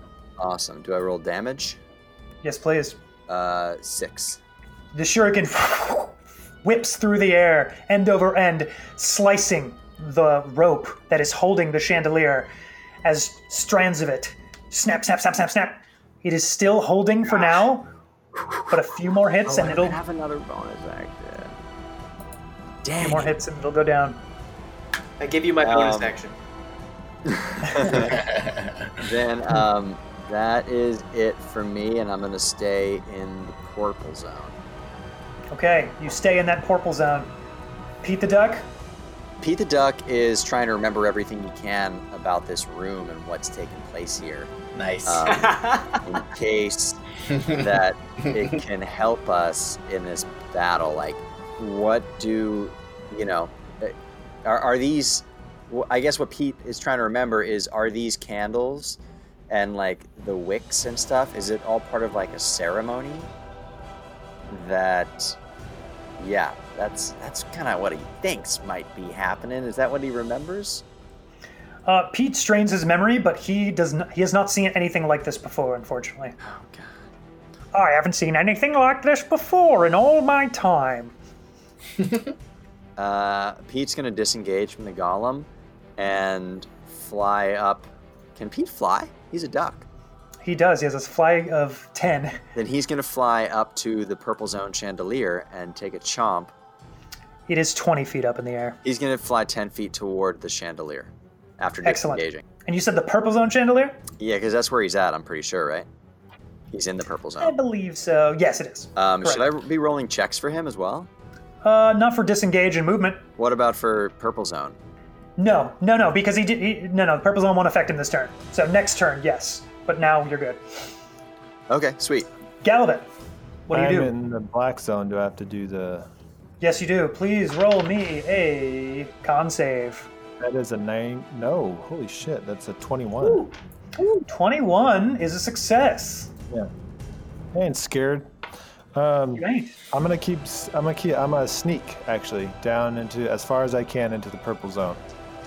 Awesome. Do I roll damage? Yes, please. Uh, six. The shuriken whips through the air, end over end, slicing the rope that is holding the chandelier as strands of it snap, snap, snap, snap, snap. It is still holding for now, but a few more hits and it'll have another bonus action. few Damn. more hits and it'll go down. I give you my bonus Um, action. Then um, that is it for me, and I'm gonna stay in the purple zone. Okay, you stay in that purple zone. Pete the duck. Pete the Duck is trying to remember everything he can about this room and what's taking place here, Nice. um, in case that it can help us in this battle. Like, what do you know? eh, Are, are these? wh- I guess what Pete is trying to remember is are these candles and like the wicks and stuff? Is it all part of like a ceremony? That, yeah, that's that's kind of what he thinks might be happening. Is that what he remembers? Uh, Pete strains his memory, but he does not, he has not seen anything like this before, unfortunately. Oh god. I haven't seen anything like this before in all my time. Uh, Pete's gonna disengage from the golem and fly up. Can Pete fly? He's a duck. He does. He has a fly of 10. Then he's gonna fly up to the purple zone chandelier and take a chomp. It is 20 feet up in the air. He's gonna fly ten feet toward the chandelier after Excellent. disengaging. And you said the purple zone chandelier? Yeah, because that's where he's at. I'm pretty sure, right? He's in the purple I zone. believe so. Yes, it is. Um, should I correct. be rolling checks for him as well? Uh, not for disengage and movement. What about for purple zone? No, no, no, because he did. He, no, no, the purple zone won't affect him this turn. So next turn, yes. But now you're good. Okay, sweet. Gallivant, what do I'm you do? in the black zone. Do I have to do the? Yes, you do. Please roll me a con save. That is a nine. No, holy shit, that's a twenty-one. 21 is a success. I ain't scared. Um, Great. I'm gonna keep. s- I'm gonna keep. I'm gonna sneak actually down into as far as I can into the purple zone.